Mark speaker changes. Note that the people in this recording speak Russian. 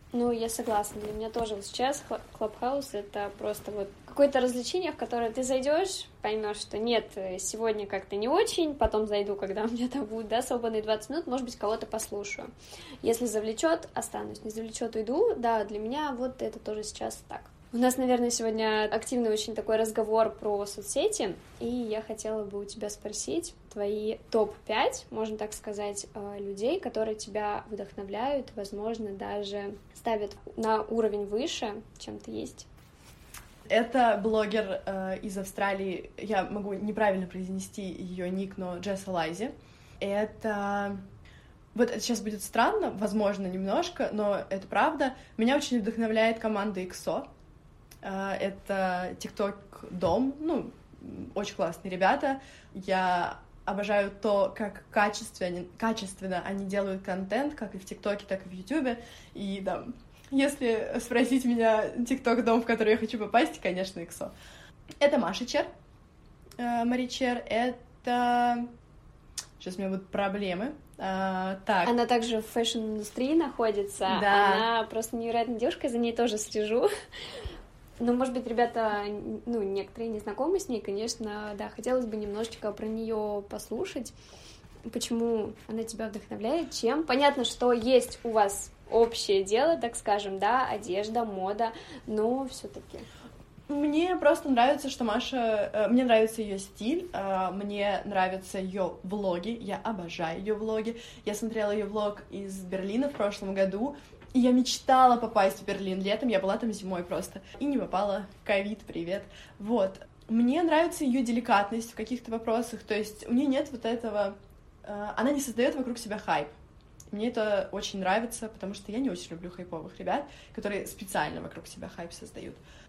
Speaker 1: Ну, я согласна. Для меня тоже вот сейчас Клабхаус — это просто вот какое-то развлечение, в которое ты зайдешь, поймешь, что нет, э, сегодня как-то не очень, потом зайду, когда у меня там будет, да, свободные 20 минут, может быть, кого-то послушаю. Если завлечет, останусь, не завлечет, уйду. Да, для меня вот это тоже сейчас так. У нас, наверное, сегодня активный очень такой разговор про соцсети, и я хотела бы у тебя спросить твои топ-5, можно так сказать, э, людей, которые тебя вдохновляют, возможно, даже ставят на уровень выше, чем ты есть.
Speaker 2: Это блогер э, из Австралии, я могу неправильно произнести ее ник, но Джесса Лайзи. Это вот это сейчас будет странно, возможно, немножко, но это правда. Меня очень вдохновляет команда XO. Э, это TikTok Дом, ну, очень классные ребята. Я обожаю то, как качественно, качественно они делают контент, как и в ТикТоке, так и в Ютубе. И да, если спросить меня ТикТок дом, в который я хочу попасть, конечно, ИКСО. Это Маша Чер, э, Мари Чер, это... Сейчас у меня будут проблемы. А, так.
Speaker 1: Она также в фэшн-индустрии находится. Да. Она просто невероятная девушка, за ней тоже слежу. Ну, может быть, ребята, ну, некоторые не знакомы с ней, конечно, да, хотелось бы немножечко про нее послушать, почему она тебя вдохновляет, чем. Понятно, что есть у вас общее дело, так скажем, да, одежда, мода, но все-таки.
Speaker 2: Мне просто нравится, что Маша... Э, мне нравится ее стиль, э, мне нравятся ее влоги, я обожаю ее влоги. Я смотрела ее влог из Берлина в прошлом году, и я мечтала попасть в Берлин летом, я была там зимой просто. И не попала. Ковид, привет. Вот. Мне нравится ее деликатность в каких-то вопросах, то есть у нее нет вот этого... Э, она не создает вокруг себя хайп. Мне это очень нравится, потому что я не очень люблю хайповых ребят, которые специально вокруг себя хайп создают.